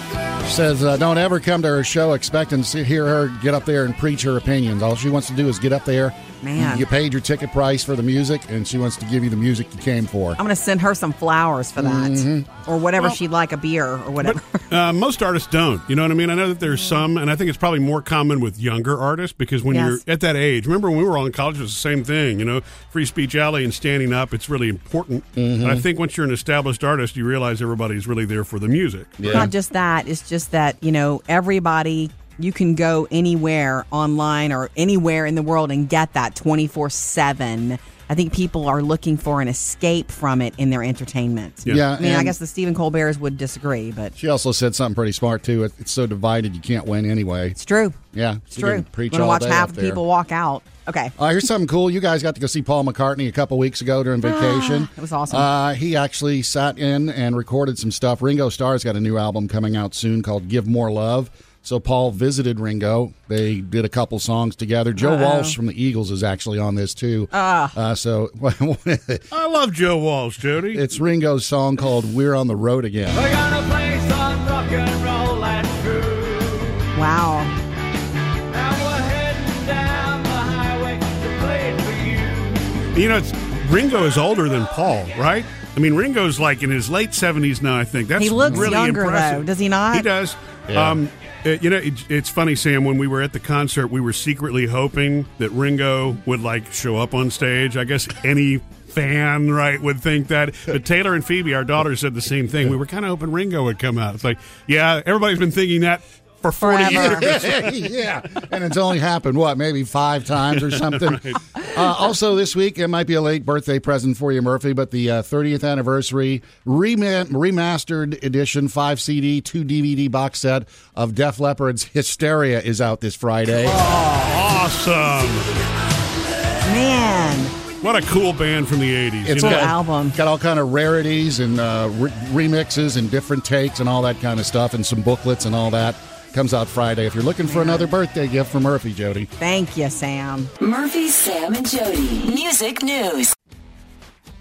She says, uh, don't ever come to her show expecting to hear her get up there and preach her opinions. All she wants to do is get up there Man. You paid your ticket price for the music, and she wants to give you the music you came for. I'm going to send her some flowers for that, Mhm. or whatever Well- she'd like, a beer or whatever. Uh, most artists don't. You know what I mean? I know that there's some, and I think it's probably more common with younger artists because when Yes. you're at that age, remember when we were all in college, it was the same thing. You know, free speech alley and standing up, it's really important. Mm-hmm. And I think once you're an established artist, you realize everybody's really there for the music. Not just that, it's just that, you know, everybody, you can go anywhere online or anywhere in the world and get that 24 7. I think people are looking for an escape from it in their entertainment. Yeah. Yeah, I mean, I guess the Stephen Colbert's would disagree, but She also said something pretty smart too. It's so divided you can't win anyway. it's true. Yeah, It's she true. can Preach We're gonna all watch day half out the there. people walk out. Okay. Uh, here's something cool. You guys got to go see Paul McCartney a couple weeks ago during vacation. It was awesome. Uh, he actually sat in and recorded some stuff. Ringo Starr's got a new album coming out soon called "Give More Love." So Paul visited Ringo. They did a couple songs together. Joe Uh-oh. Walsh from the Eagles is actually on this too. Ah. Uh, so I love Joe Walsh, Jody. it's Ringo's song called "We're on the Road Again." We're gonna play some rock and roll, that's true. Wow. And we're heading down the highway to play it for you. You know, it's, Ringo is older than Paul, right? I mean, Ringo's like in his late 70s now, I think. That's He looks really younger, impressive. though, does he not? He does. Yeah. Um, Uh, you know, it, it's funny, Sam. When we were at the concert, we were secretly hoping that Ringo would like show up on stage. I guess any fan, right, would think that. But Taylor and Phoebe, our daughters, said the same thing. We were kind of hoping Ringo would come out. It's like, yeah, everybody's been thinking that for forty Forever. years. yeah, and it's only happened what maybe five times or something. uh, also, this week it might be a late birthday present for you, Murphy, but the uh, 30th anniversary rema- remastered edition, five CD, two DVD box set of Def Leppard's Hysteria is out this Friday. awesome! Man. What a cool band from the '80s. It's you know? Full album. Got all kind of rarities and uh, re- remixes and different takes and all that kind of stuff, and some booklets and all that. Comes out Friday. If you're looking for another birthday gift for Murphy, Jody. Thank you, Sam. Murphy, Sam, and Jody. Music news.